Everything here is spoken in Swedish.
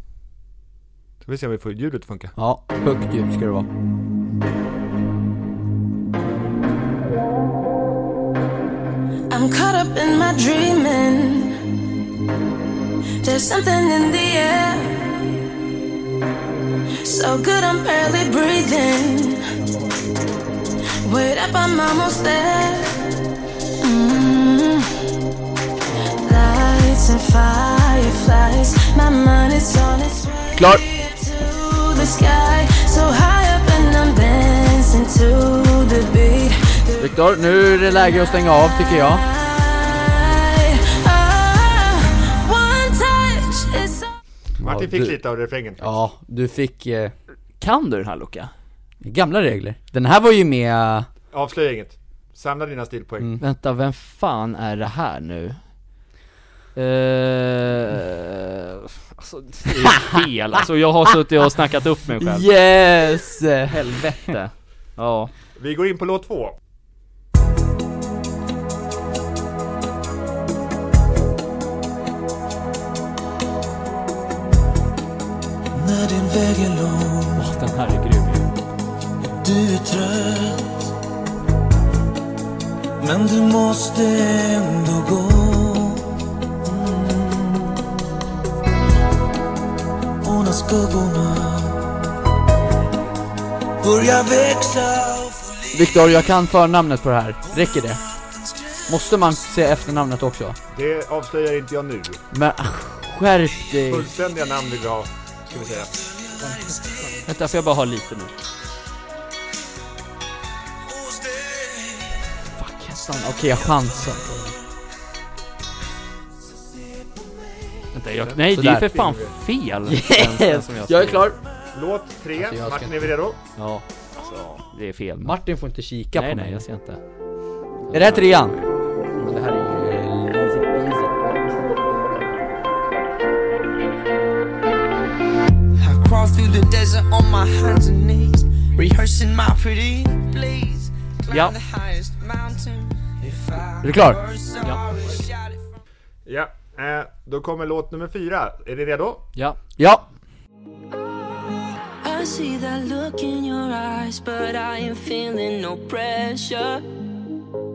Ska vi se om vi får ljudet att funka. Ja, högt ljud ska det vara. I'm caught up in my dreaming. There's something in the air. So good, I'm barely breathing. Wait up, I'm almost there. Mm. Lights and fireflies. My mind is on its way Klar. up to the sky. So high up, and I'm dancing to the beat. The Viktor, nu är det er läge att stänga av tycker jag. Martin Ja, fick du- lite av refrängen. Ja, du fick eh, Kan du den här Luca? gamla regler. Den här var ju med... eh, Avslöja inget. Samla dina stilpoäng. Mm. Vänta, vem fan är det här nu? Uh, alltså, det är fel. Alltså jag har suttit och snackat upp mig själv. Yes! Helvete. Ja. Vi går in på låt två. När din väg är lång, Åh, den här är grym ju. du är trött Men du måste ändå gå Mm. Och när skuggorna börjar växa och Viktor, jag kan förnamnet på det här. Räcker det? Måste man se efternamnet också? Det avslöjar inte jag nu. Men ah, skärp dig! Fullständiga namn vill vi ha, ska vi säga. Vänta, får jag bara ha lite nu? Fuck, jag stannar. Okej, jag chansar på det. Vänta, jag, nej det är Sådär. ju för fan fel. Den- den som Jag skrev. är klar. Låt tre. Alltså, jag ska Martin, inte- är vi redo? Ja. Alltså, det är fel. Martin får inte kika Nej på nej, mig. jag ser inte. Är det här trean? Men det här är ju... Easy peasy. I crawl through the desert on my hands and knees, rehearsing my pretty please. Climb Yep. the highest mountain. If I Är du klar? were sorry, shout it from Ja. Eh, då kommer låt nummer fyra. Är ni redo? Ja. Ja. I see that look in your eyes, but I ain't feeling no pressure.